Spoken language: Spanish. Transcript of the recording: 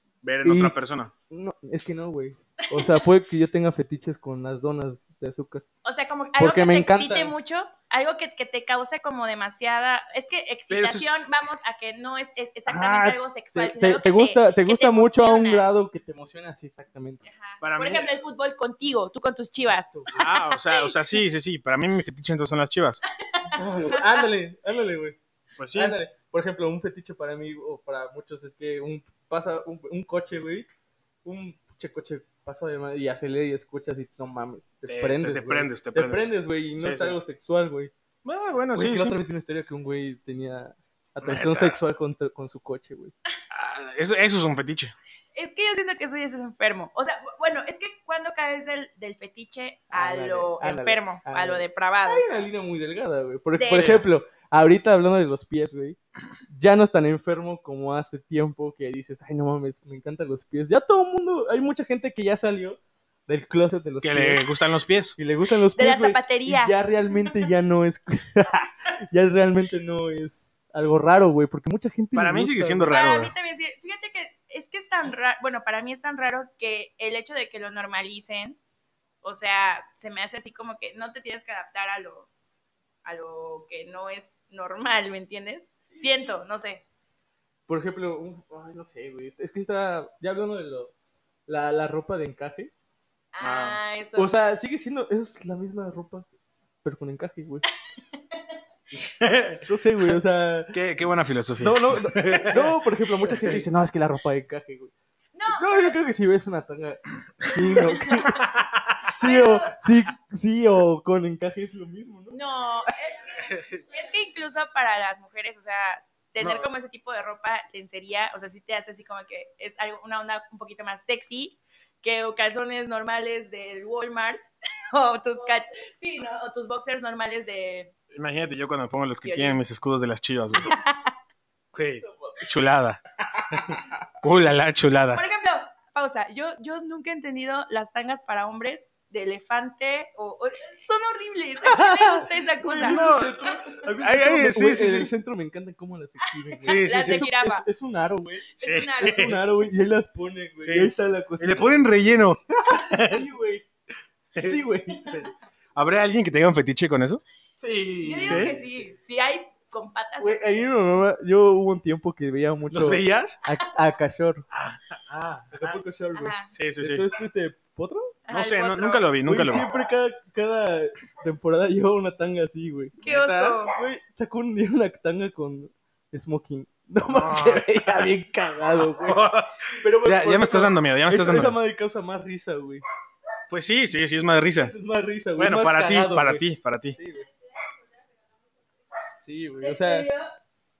ver en y- otra persona. No, es que no, güey. O sea, puede que yo tenga fetiches con las donas de azúcar. O sea, como algo Porque que me te encanta. excite mucho, algo que, que te cause como demasiada. Es que Pero eso es- excitación, vamos a que no es, es exactamente Ah, algo sexual. Te, sino te- algo te que gusta, te que gusta mucho a un emociona. grado que te emociona, sí, exactamente. Ajá. Para Por mí- ejemplo, el fútbol contigo, tú con tus chivas. Ah, o sea, o sea, sí, sí, sí. Para mí mi fetiche entonces son las chivas. ándale, ándale, güey. Pues sí. Ándale. Por ejemplo, un fetiche para mí o para muchos es que un pasa un, un coche, güey, un pinche coche pasa de madre y acelera y escuchas y no mames, te, Te- prendes. te- te güey. prendes, te Te prendes. prendes, güey, y no Sí, es sí. algo sexual, güey. Ah, bueno, Güey, sí, que la sí. otra vez vi una historia que un güey tenía atracción Neta. sexual con, con su coche, güey. Ah, eso, eso es un fetiche. Es que yo siento que eso ya es enfermo. O sea, bu- bueno, es que cuando caes del, del fetiche a Ándale, lo ándale, enfermo, a lo ándale. depravado. Hay una línea muy delgada, güey. Por, De- por ejemplo, ahorita hablando de los pies, güey, ya no es tan enfermo como hace tiempo que dices, ay, no mames, me encantan los pies. Ya todo el mundo, hay mucha gente que ya salió del closet de los Que pies. le gustan los pies. Y le gustan los De pies, Pues, la güey, zapatería. Y ya realmente ya no es. ya realmente no es algo raro, güey. Porque mucha gente. le Para mí sigue gusta, siendo güey. raro. ¿eh? Para güey. mí también, sí. fíjate que es que es tan raro, bueno, para mí es tan raro que el hecho de que lo normalicen, o sea, se me hace así como que no te tienes que adaptar a lo, a lo que no es normal, ¿me entiendes? Siento, no sé. Por ejemplo, un- ay, no sé, güey. Es que está. Ya hablando de lo- la, la ropa de encaje. Ah. Ah, eso. O sea, sigue siendo. Es la misma ropa, pero con encaje, güey. No sé, güey. O sea. Qué, qué buena filosofía. No, no, no, no, por ejemplo, mucha gente dice, no, es que la ropa de encaje, güey. no, No, yo creo que si ves una tanga. Sí, no, que- sí, o, sí, sí, o con encaje es lo mismo, ¿no? no, es que, es que incluso para las mujeres, o sea, tener No. como ese tipo de ropa, lencería, o sea, sí te hace así como que es algo, una onda un poquito más sexy que calzones normales del Walmart o tus, ca- sí, ¿no? o tus boxers normales de... Imagínate yo cuando me pongo los que Violín. tienen mis escudos de las chivas, güey. Güey, chulada. Uh, la, la Por chulada. ejemplo, pausa, yo, yo nunca he entendido las tangas para hombres de elefante o... o- son horribles, ¿a quién le gusta esa cosa? No, Ay, ay, me- sí, güey, sí, en sí. el centro me encanta cómo las exhiben, güey. Sí, sí, Las sí. de jirafa. Es, es un aro, güey. sí. Es una- Es un aro, güey. Y ahí las pone, güey. Sí. Y ahí está la cosa. Y le ponen relleno. Sí, güey. Sí, güey. ¿Habrá alguien que tenga un fetiche con eso? Sí. Yo digo que sí, si hay con patas... Güey, ahí mi mamá, yo hubo un tiempo que veía mucho ¿Los veías? a, a Cachor. Ah, Acapulco Shore, güey. Ajá, sí, sí, sí. Entonces, este potro? ajá, No el sé, no- potro. nunca lo vi, nunca Güey, lo vi. siempre cada, cada temporada lleva una tanga así, güey. ¡Qué oso! Güey, sacó un día una tanga con smoking. No, No. más se veía bien cagado, güey. Pero, Ah. Ya, ya güey, por me ejemplo, estás dando miedo, ya me estás Esa, dando esa miedo. madre causa más risa, güey. Pues sí, sí, sí, es más de risa. Esa es más risa, güey. Bueno, más para ti, cagado, para güey. ti, para ti. Sí, güey. Sí, güey. O sea,